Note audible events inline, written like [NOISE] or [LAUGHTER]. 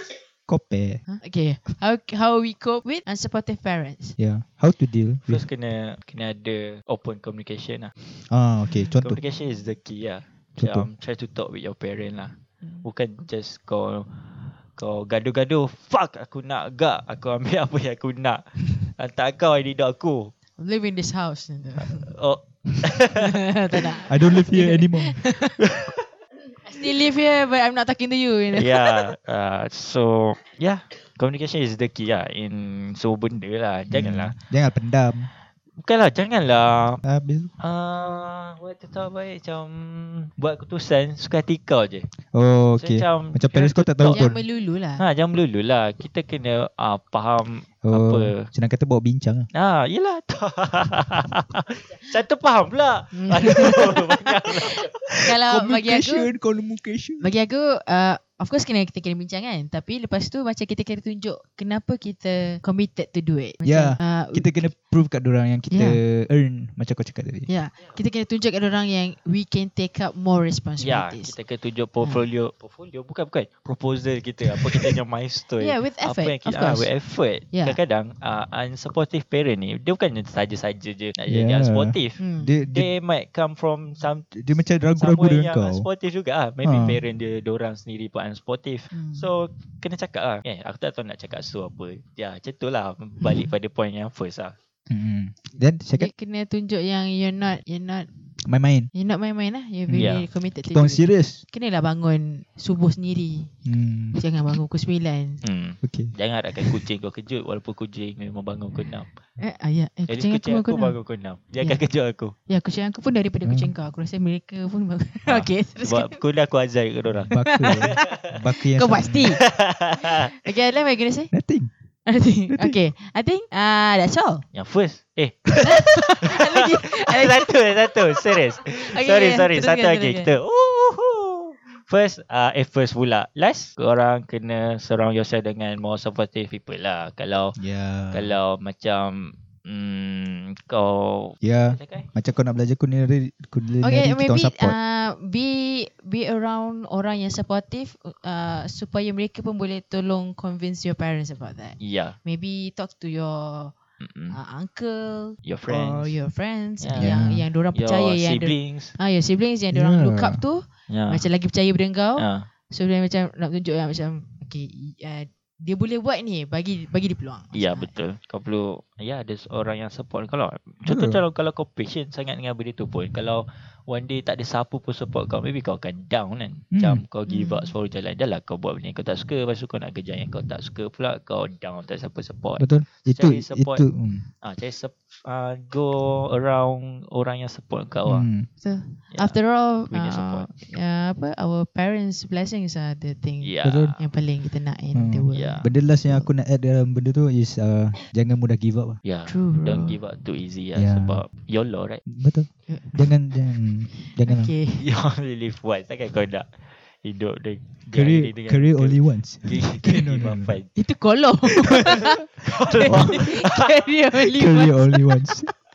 Kope huh? Ha? Okay, how how we cope with unsupportive parents? Yeah Ya. How to deal with, First kena kena ada open communication lah. Ah okay Contoh Communication is the key lah. Contoh. Macam try to talk with your parent lah. Hmm. Bukan just kau kau gaduh-gaduh fuck aku nak gak aku ambil [LAUGHS] apa yang aku [LAUGHS] nak hantar kau hidup aku Live in this house. oh tak nak. I don't [LAUGHS] live here anymore I still live here but I'm not talking to you. Ya, you [LAUGHS] know? yeah. Uh, so yeah, communication is the key lah in semua benda lah. Janganlah. Hmm. Jangan pendam Bukanlah janganlah Habis uh, what to talk about it, macam buat keputusan suka hati kau je. Oh So, okay macam- Macam parents kau tak tahu Jangan pun melulu lah. Ha jangan melulu lah. Kita kena uh, faham Oh apa. Senang kata bawa bincang lah Ah, yelah. [LAUGHS] Satu faham pula. Hmm. Aduh, banyak. Kalau bagi aku, Communication Bagi aku uh, Of course kena kita kena bincang kan Tapi lepas tu Macam kita kena tunjuk Kenapa kita Committed to do it Macam Ya. Yeah. uh, kita, Ya. Kita kena prove kat dorang Yang kita earn Macam kau cakap tadi yeah, Ya, kita kena tunjuk kat orang yang We can take up more Ya, responsibilities Hmm. kita kena tunjuk portfolio. Portfolio bukan bukan. Proposal kita apa kita punya milestone. Yeah, with effort, Apa yang kita of course. ah, with effort. Yeah. Kadang-kadang uh, unsupportive parent ni dia bukan saja-saja je nak jadi Yeah. unsupportive. Hmm. Dia, dia, They might come from some dia macam ragu-ragu somewhere dengan Eh, yang kau unsupportive juga ah. Maybe Ha. parent dia dorang sendiri pun unsupportive. Hmm. So kena cakap lah Eh aku tak tahu nak cakap so apa Ya macam tu lah Balik pada point yang first lah Hmm. Then Dia second kena tunjuk yang You're not You're not Main-main You're not main-main lah You're very Yeah. committed Kita to orang do it serious Kenalah bangun Subuh sendiri Hmm Ya. Jangan bangun pukul 9 hmm. Okay Jangan harapkan kucing kau kejut Walaupun kucing memang bangun kau enam Eh, ah, ya. Eh, Jadi kucing, kucing aku, aku baru baru kau enam. Dia akan Ya. kejut aku. Ya, kucing aku pun daripada Hmm. kucing kau. Aku rasa mereka pun baru. Ah, [LAUGHS] okay, terus. Sebab aku dah aku azal kat orang. Baka [LAUGHS] Baka yang Kau sama. pasti. [LAUGHS] okay, Alan, what you gonna say? Nothing Nothing. Okay, I think ah that's all. Yang first. [LAUGHS] Eh, Ada lagi. Ada lagi. satu, satu. [LAUGHS] Serius. Okay, sorry, okay, sorry. teruskan, Satu lagi teruskan. kita. Uhuhu. First, uh, eh first pula. Last, korang kena surround yourself dengan more supportive people lah. Kalau Ya yeah. kalau macam mm, kau Ya cakap eh? Macam kau nak belajar kulinary Kulinary Okay, okay, kita maybe orang support uh, be be around orang yang supportive uh, supaya mereka pun boleh tolong convince your parents about that. Yeah. Maybe talk to your Ya, Mm-mm. uh, uncle Your or friends. Your, your friends Yeah. yang Yeah. yang diorang percaya yang dia- siblings. Ah, your siblings yang diorang Yeah. look up tu Yeah. macam lagi percaya pada kau. Ah. So dia macam nak tunjuk yang macam okay, uh, dia boleh buat ni, bagi bagi dia peluang. Ya Macam, betul Kau perlu Ya ada orang yang support Kalau Contoh Ya. kalau, kalau kau patient sangat Dengan benda tu pun Kalau One day tak ada siapa pun support kau Maybe kau akan down kan Macam kau give up Hmm. Separuh jalan Dah lah kau buat benda yang kau tak suka Lepas tu kau nak kerja yang kau tak suka pula Kau down tak ada siapa support Betul Itu Cari support. Itu hmm. ah, Jadi sup- ah, Go around Orang yang support kau lah Hmm. So, Ya. after all, We need uh, support. uh, apa our parents blessings are the thing Ya Betul. yang paling kita nak in Hmm, the world. Ya Benda last yang aku nak add dalam benda tu Is uh, Jangan mudah give up lah Ya True, bro. Don't give up too easy lah Ya. Sebab YOLO right [LAUGHS] Betul Ya. Jangan Jangan Jangan lah Okay. You only live once Takkan kau nak Hidup de- Career, dengan- career only once [LAUGHS] Give No, no, up no. fun. [LAUGHS] Itu [LAUGHS] kolom. Career only Career one. only once